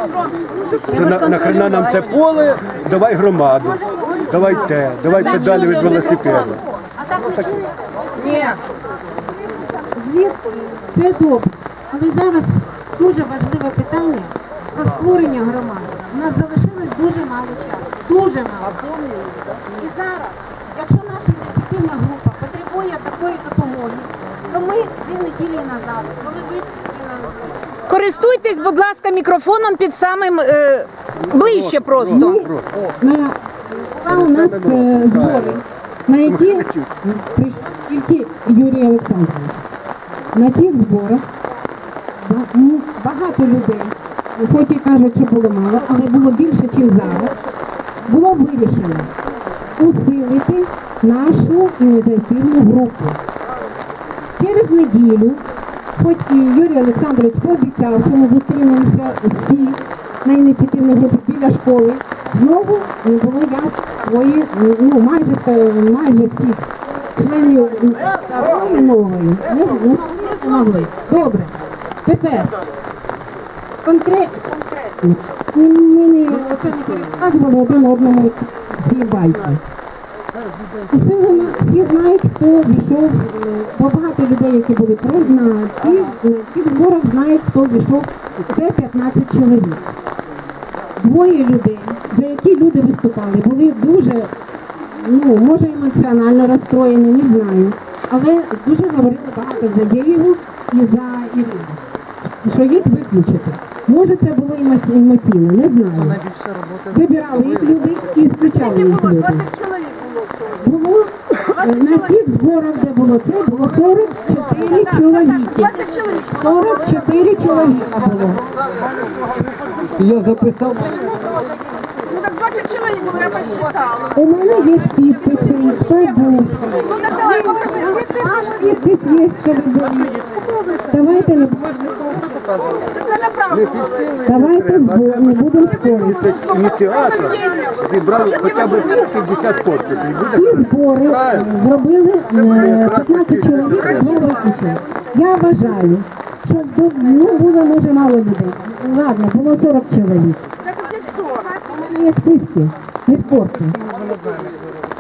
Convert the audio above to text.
Це на, нахрена нам це поле, давай громаду, давай те, давай педалі від велосипеда. Звіт це добре. Але зараз дуже важливе питання про створення громади. У нас залишилось дуже мало часу. Дуже мало. І зараз, якщо наша ініціативна група потребує такої допомоги, то ми дві неділі назад, коли ви Користуйтесь, будь ласка, мікрофоном під самим е, ближче просто. на а у нас е, збори, на які прийшов тільки Юрій Олександрович. На цих зборах ба- м, багато людей, хоч і кажуть, що було мало, але було більше, ніж зараз, було вирішено усилити нашу ініціативну групу. Через неділю, хоч і Юрій Олександрович пообіцяв, що ми зустрінемося всі на ініціативній групі біля школи, знову не було як свої, ну майже майже всіх членів старої нової не, не змогли. Добре. Тепер конкретно не, оце не пересказували один одному всі байки. Вона- всі знають, хто війшов, е, бо багато людей, які були на тих, на зборах, знають, хто війшов. Це 15 чоловік. Двоє людей, за які люди виступали, були дуже, ну, може емоціонально розстроєні, не знаю. Але дуже говорили багато за Єву і за Ірину. Що їх виключити. Може, це було емоці- емоційно, не знаю. Вибирали їх люди і включали їх люди. На тих зборах, де було це, було 44 чоловіки. 44 чоловіка було. Я записав. Ну так 20 чоловік було, я посчитала. У мене є підписи, хто був. Ну так покажи. Підпис є, що ви були. Давайте давайте не будемо спорити. Ініціатор зібрав хоча б 50 підписів. і Ті збори е, зробили е, 15 чоловік, я виключила. Я вважаю, що ну, було може мало людей. Ладно, було 40 чоловік. У тебя 40. У мене є списки, не спорту.